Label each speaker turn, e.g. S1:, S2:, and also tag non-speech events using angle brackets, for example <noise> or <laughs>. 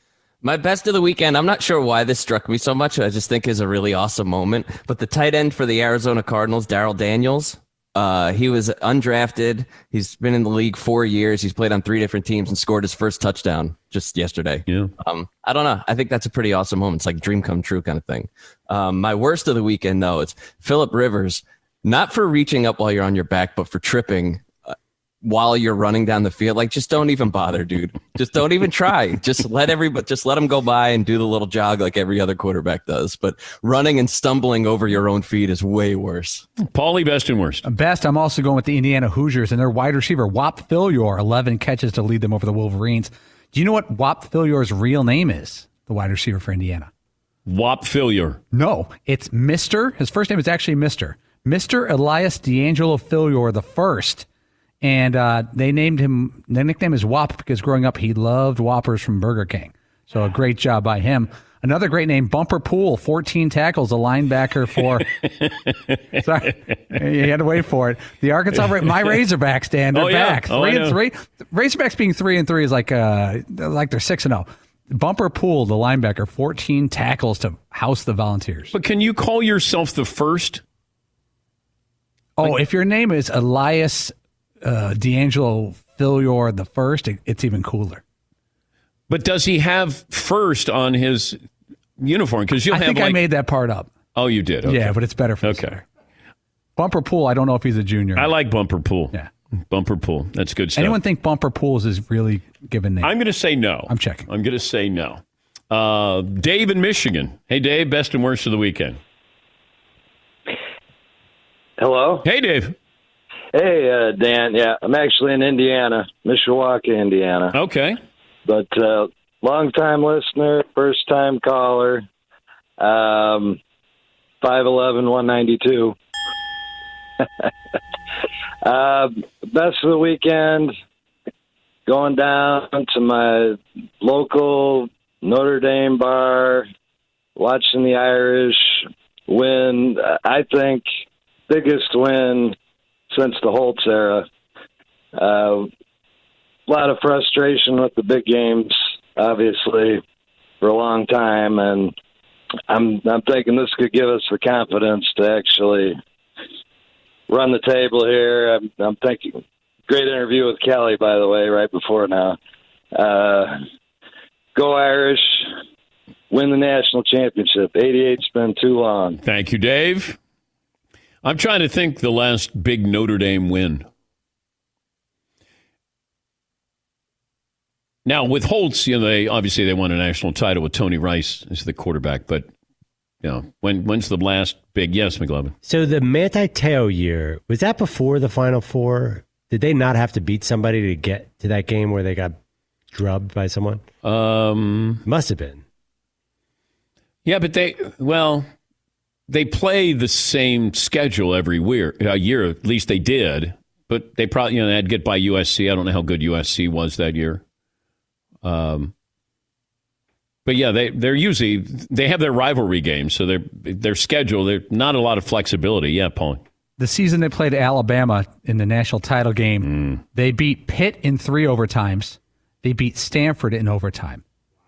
S1: My best of the weekend, I'm not sure why this struck me so much. I just think is a really awesome moment. But the tight end for the Arizona Cardinals, Darrell Daniels, uh, he was undrafted. He's been in the league four years. He's played on three different teams and scored his first touchdown just yesterday.
S2: Yeah.
S1: Um, I don't know. I think that's a pretty awesome moment. It's like dream come true kind of thing. Um, my worst of the weekend though, it's Philip Rivers, not for reaching up while you're on your back, but for tripping while you're running down the field. Like, just don't even bother, dude. Just don't even try. <laughs> just let everybody, just let them go by and do the little jog like every other quarterback does. But running and stumbling over your own feet is way worse.
S2: Paulie, best and worst.
S3: Best, I'm also going with the Indiana Hoosiers and their wide receiver, Whop Philyor, 11 catches to lead them over the Wolverines. Do you know what Whop Philyor's real name is, the wide receiver for Indiana?
S2: Whop Philyor.
S3: No, it's Mr. His first name is actually Mr. Mr. Elias D'Angelo Philyor the first and uh, they named him. The nickname is Whop because growing up he loved Whoppers from Burger King. So a great job by him. Another great name, Bumper Pool, 14 tackles, a linebacker for. <laughs> sorry, you had to wait for it. The Arkansas, my Razorbacks, Dan, they're
S2: Oh, yeah.
S3: back,
S2: Oh,
S3: three and three. Razorbacks being three and three is like uh like they're six and zero. Bumper Pool, the linebacker, 14 tackles to house the Volunteers.
S2: But can you call yourself the first?
S3: Oh, if your name is Elias uh, D'Angelo Philyor the first, it, it's even cooler.
S2: But does he have first on his uniform? Because you'll
S3: I
S2: have
S3: think
S2: like.
S3: I made that part up.
S2: oh, you did. Okay.
S3: Yeah, but it's better for the
S2: Okay.
S3: center. Bumper Pool, I don't know if he's a junior.
S2: I like Bumper Pool.
S3: Yeah.
S2: Bumper Pool. That's good stuff.
S3: Anyone think Bumper Pools is really given name?
S2: I'm going to say no.
S3: I'm checking.
S2: I'm going to say no. Uh, Dave in Michigan. Hey, Dave. Best and worst of the weekend.
S4: Hello.
S2: Hey, Dave.
S4: Hey, uh, Dan. Yeah, I'm actually in Indiana, Mishawaka, Indiana.
S2: Okay.
S4: But uh, long time listener, first time caller. Um, five eleven one ninety two. <laughs> Uh, best of the weekend. Going down to my local Notre Dame bar, watching the Irish win. uh, I think biggest win since the Holtz era. Uh, a lot of frustration with the big games, obviously, for a long time, and I'm I'm thinking this could give us the confidence to actually run the table here. I'm, I'm thinking great interview with Kelly, by the way, right before now. Uh, go Irish, win the national championship. 88's been too long.
S2: Thank you, Dave. I'm trying to think the last big Notre Dame win. Now with Holtz, you know, they obviously they won a national title with Tony Rice as the quarterback, but you know, when when's the last big yes, McLovin?
S5: So the Manti Te'o year was that before the Final Four? Did they not have to beat somebody to get to that game where they got drubbed by someone?
S2: Um,
S5: Must have been.
S2: yeah, but they well, they play the same schedule every year. A year, at least they did. But they probably you know they had to get by USC. I don't know how good USC was that year. Um, but yeah, they they're usually they have their rivalry games, so their their schedule they're not a lot of flexibility. Yeah, Paul.
S3: the season they played Alabama in the national title game,
S2: Mm.
S3: they beat Pitt in three overtimes. They beat Stanford in overtime.